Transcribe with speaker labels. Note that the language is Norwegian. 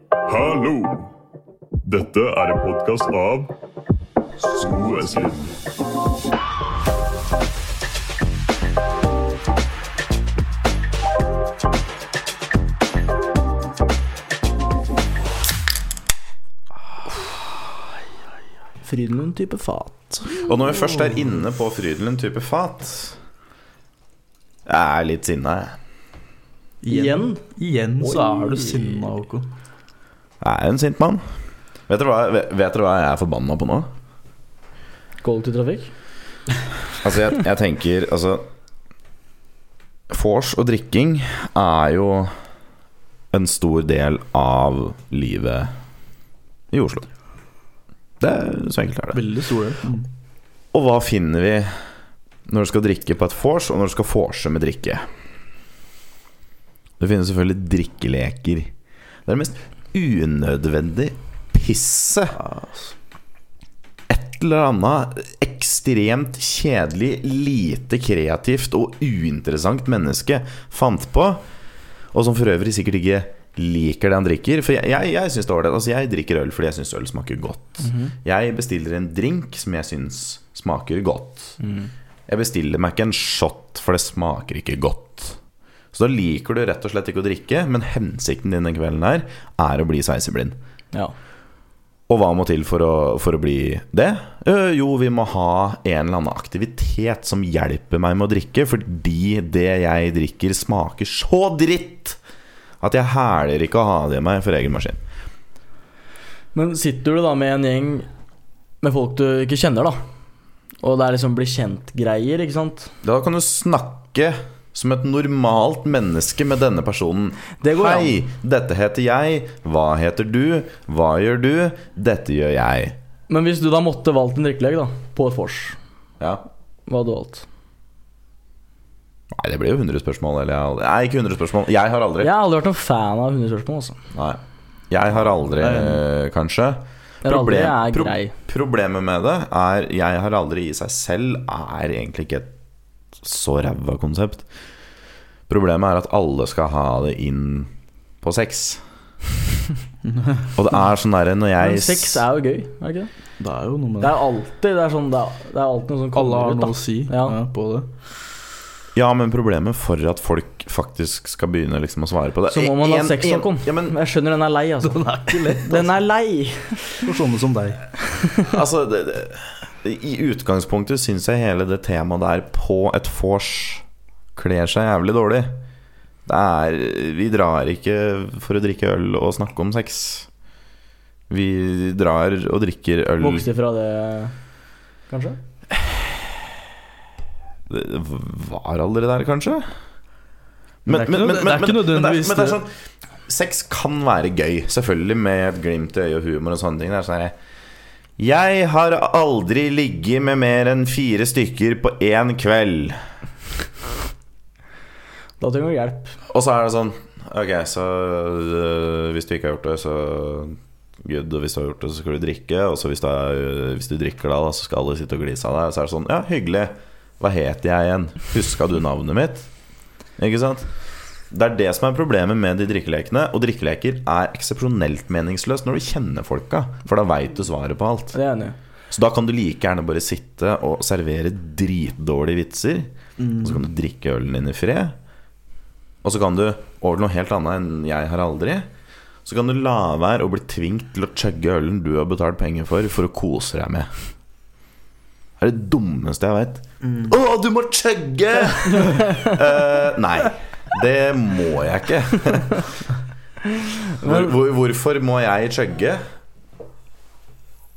Speaker 1: Hallo. Dette er en podkast av Skoeslind.
Speaker 2: Frydenlund-type fat.
Speaker 3: Og når vi først er inne på Frydenlund type fat Jeg er litt sinna, jeg.
Speaker 2: Igjen.
Speaker 4: Igjen så er du sinna, Håkon.
Speaker 3: Jeg er en sint mann. Vet dere hva, vet dere hva jeg er forbanna på nå?
Speaker 2: Kollektivtrafikk.
Speaker 3: Altså, jeg, jeg tenker Altså Vors og drikking er jo en stor del av livet i Oslo. Det er Så enkelt er det.
Speaker 4: Veldig stor del. Mm.
Speaker 3: Og hva finner vi når du skal drikke på et vors, og når du skal vorse med drikke? Det finnes selvfølgelig drikkeleker. Det er det mest unødvendige pisset. Et eller annet ekstremt kjedelig, lite kreativt og uinteressant menneske fant på, og som for øvrig sikkert ikke liker det han drikker. For jeg, jeg, jeg syns det er ålreit. Altså, jeg drikker øl fordi jeg syns øl smaker godt. Jeg bestiller en drink som jeg syns smaker godt. Jeg bestiller meg ikke en shot, for det smaker ikke godt. Så da liker du rett og slett ikke å drikke, men hensikten din den kvelden her er å bli sveiseblind.
Speaker 2: Ja.
Speaker 3: Og hva må til for å, for å bli det? Øh, Jo, vi må ha en eller annen aktivitet som hjelper meg med å drikke, fordi det jeg drikker smaker så dritt at jeg hæler ikke å ha det i meg for egen maskin.
Speaker 2: Men sitter du da med en gjeng med folk du ikke kjenner, da. Og det er liksom bli kjent-greier, ikke sant.
Speaker 3: Da kan du snakke som et normalt menneske med denne personen.
Speaker 2: Det går
Speaker 3: Hei, dette heter jeg. Hva heter du? Hva gjør du? Dette gjør jeg.
Speaker 2: Men hvis du da måtte valgt en drikkelek, da, på et vors,
Speaker 3: Ja.
Speaker 2: hva hadde du valgt?
Speaker 3: Nei, det blir jo 100 spørsmål. Eller jeg har aldri... Nei, ikke 100 spørsmål. Jeg har aldri.
Speaker 2: Jeg har aldri vært noen fan av hundespørsmål, altså.
Speaker 3: Nei. Jeg har aldri, eh, kanskje.
Speaker 2: Jeg har aldri
Speaker 3: Problem-
Speaker 2: er
Speaker 3: pro-
Speaker 2: grei.
Speaker 3: problemet med det er Jeg har aldri i seg selv er egentlig ikke et så ræva konsept. Problemet er at alle skal ha det inn på sex. Og det er sånn derre når jeg
Speaker 2: Men sex er jo gøy, er det ikke det?
Speaker 4: Det er jo noe med
Speaker 2: Det
Speaker 4: det.
Speaker 2: er jo alltid det er sånn, det er, det er alltid noe som
Speaker 4: Alle
Speaker 2: kommer
Speaker 4: har
Speaker 2: ut,
Speaker 4: noe
Speaker 2: da.
Speaker 4: å si ja.
Speaker 2: Ja.
Speaker 4: på det.
Speaker 3: Ja, men problemet for at folk faktisk skal begynne liksom å svare på det
Speaker 2: Så må man ha
Speaker 3: En-
Speaker 2: sex,
Speaker 3: en-
Speaker 2: Håkon.
Speaker 3: Ja, men
Speaker 2: Jeg skjønner den er lei, altså.
Speaker 4: Den er ikke lett
Speaker 2: Den er lei!
Speaker 4: for sånne som deg.
Speaker 3: altså det, det, I utgangspunktet syns jeg hele det temaet der på et vors kler seg jævlig dårlig. Det er Vi drar ikke for å drikke øl og snakke om sex. Vi drar og drikker øl
Speaker 2: Vokste ifra det, kanskje?
Speaker 3: Det var aldri der, kanskje? Men,
Speaker 4: det er ikke nød- det er ikke nødvendigvis
Speaker 3: men, det er
Speaker 4: det.
Speaker 3: sånn Sex kan være gøy, selvfølgelig, med et glimt i øyet og humor og sånne ting. Det er sånn her, jeg har aldri ligget med mer enn fire stykker på én kveld.
Speaker 2: Da trenger du hjelp.
Speaker 3: Og så er det sånn Ok, så øh, hvis du ikke har gjort det, så good. Og hvis du har gjort det, så skal du drikke. Og så hvis du, er, øh, hvis du drikker da, da, så skal alle sitte og glise av deg. Og så er det sånn Ja, hyggelig. Hva het jeg igjen? Huska du navnet mitt? Ikke sant? Det er det som er problemet med de drikkelekene. Og drikkeleker er eksepsjonelt meningsløst når du kjenner folka, for da veit du svaret på alt.
Speaker 2: Det er jeg enig i.
Speaker 3: Så da kan du like gjerne bare sitte og servere dritdårlige vitser. Og så kan du drikke ølen din i fred. Og så kan du over til noe helt annet enn jeg har aldri. Så kan du la være å bli tvunget til å chugge ølen du har betalt penger for, for å kose deg med. Det er det dummeste jeg veit. Å, du må chugge! Eh, nei, det må jeg ikke. hvor, hvor, hvorfor må jeg chugge?